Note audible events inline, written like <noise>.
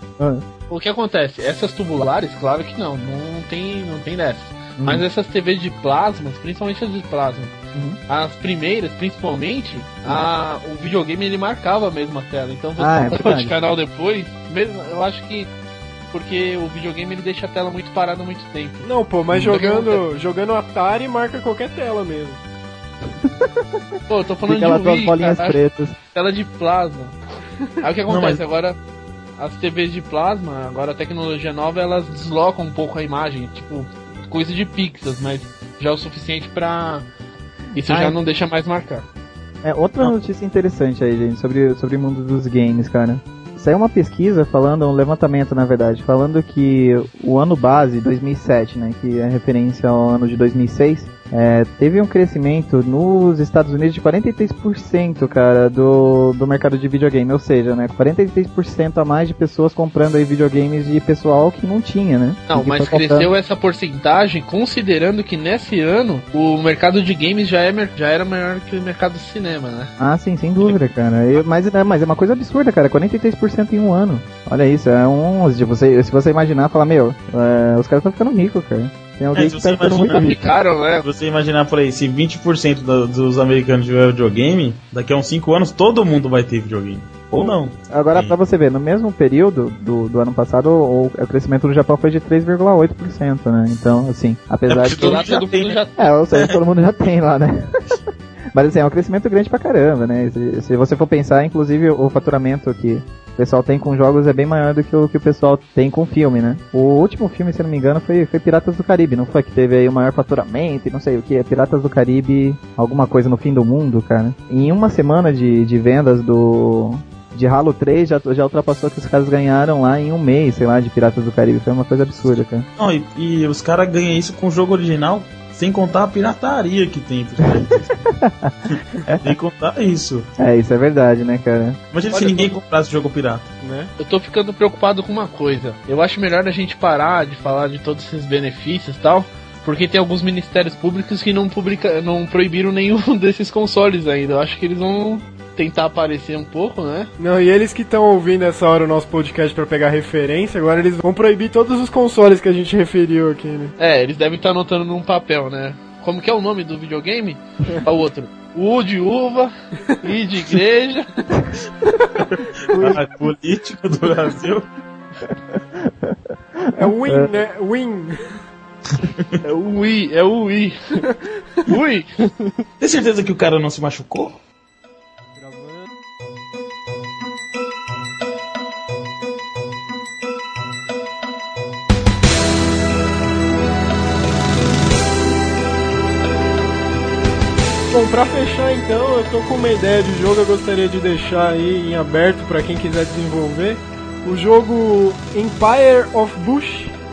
Ah, o que acontece? Essas tubulares, claro que não, não tem, não tem dessa. Hum. Mas essas TVs de plasmas, principalmente as de plasma, Uhum. as primeiras, principalmente, a, o videogame ele marcava mesmo a tela. Então você Ah, é <laughs> de canal depois, mesmo, eu acho que porque o videogame ele deixa a tela muito parada muito tempo. Não, pô, mas jogando, jogando Atari marca qualquer tela mesmo. Pô, eu tô falando Fica de Wii, bolinhas cara, pretas. tela de plasma. Aí o que Não, acontece? mas- Agora, as TVs de plasma, agora a tecnologia nova, elas deslocam um pouco a imagem, tipo, coisa de pixels, mas já é o suficiente pra. Isso já não deixa mais marcar. É, outra notícia interessante aí, gente, sobre, sobre o mundo dos games, cara. Saiu uma pesquisa falando, um levantamento na verdade, falando que o ano base, 2007, né, que é referência ao ano de 2006, é, teve um crescimento nos Estados Unidos de 43%, cara, do, do mercado de videogame. Ou seja, né, 43% a mais de pessoas comprando aí videogames de pessoal que não tinha, né? Não, mas cresceu essa porcentagem considerando que nesse ano o mercado de games já, é, já era maior que o mercado de cinema, né? Ah, sim, sem dúvida, cara. Eu- mas, é, mas é uma coisa absurda, cara. 43% em um ano. Olha isso, é um. Se você, se você imaginar, falar, meu, é, os caras estão ficando ricos, cara. Tem alguém É, que se você tá ficando muito imaginar- rico. Né? Se você imaginar por aí, se 20% do- dos americanos tiver videogame, daqui a uns 5 anos todo mundo vai ter videogame. Ou não. Agora, pra você ver, no mesmo período do, do ano passado, o, o crescimento do Japão foi de 3,8%, né? Então, assim, apesar É de. todo já todo tem, mundo né? já É, ou seja, todo mundo já tem lá, né? <laughs> Mas assim, é um crescimento grande pra caramba, né? Se, se você for pensar, inclusive, o faturamento que, o pessoal tem com jogos é bem maior do que o que o pessoal tem com filme, né? O último filme, se não me engano, foi, foi Piratas do Caribe, não foi? Que teve aí o maior faturamento e não sei o que. É Piratas do Caribe, alguma coisa no fim do mundo, cara. Em uma semana de, de vendas do, de Halo 3 já, já ultrapassou o que os caras ganharam lá em um mês, sei lá, de Piratas do Caribe. Foi uma coisa absurda, cara. Não, e, e os caras ganham isso com o jogo original, sem contar a pirataria que tem. <laughs> sem contar isso. É, isso é verdade, né, cara? Imagina se Olha, ninguém comprasse jogo pirata. Né? Eu tô ficando preocupado com uma coisa. Eu acho melhor a gente parar de falar de todos esses benefícios e tal. Porque tem alguns ministérios públicos que não, publica, não proibiram nenhum <laughs> desses consoles ainda. Eu acho que eles vão tentar aparecer um pouco, né? Não, e eles que estão ouvindo essa hora o nosso podcast pra pegar referência, agora eles vão proibir todos os consoles que a gente referiu aqui, né? É, eles devem estar anotando num papel, né? Como que é o nome do videogame? <laughs> É o outro. U de uva, I de igreja. <laughs> Ah, político do Brasil. É o Win, né? Win. É o Wii, é o Wii. <laughs> Wii! Tem certeza que o cara não se machucou? Bom, pra fechar então, eu tô com uma ideia de jogo, eu gostaria de deixar aí em aberto pra quem quiser desenvolver. O jogo Empire of Bush,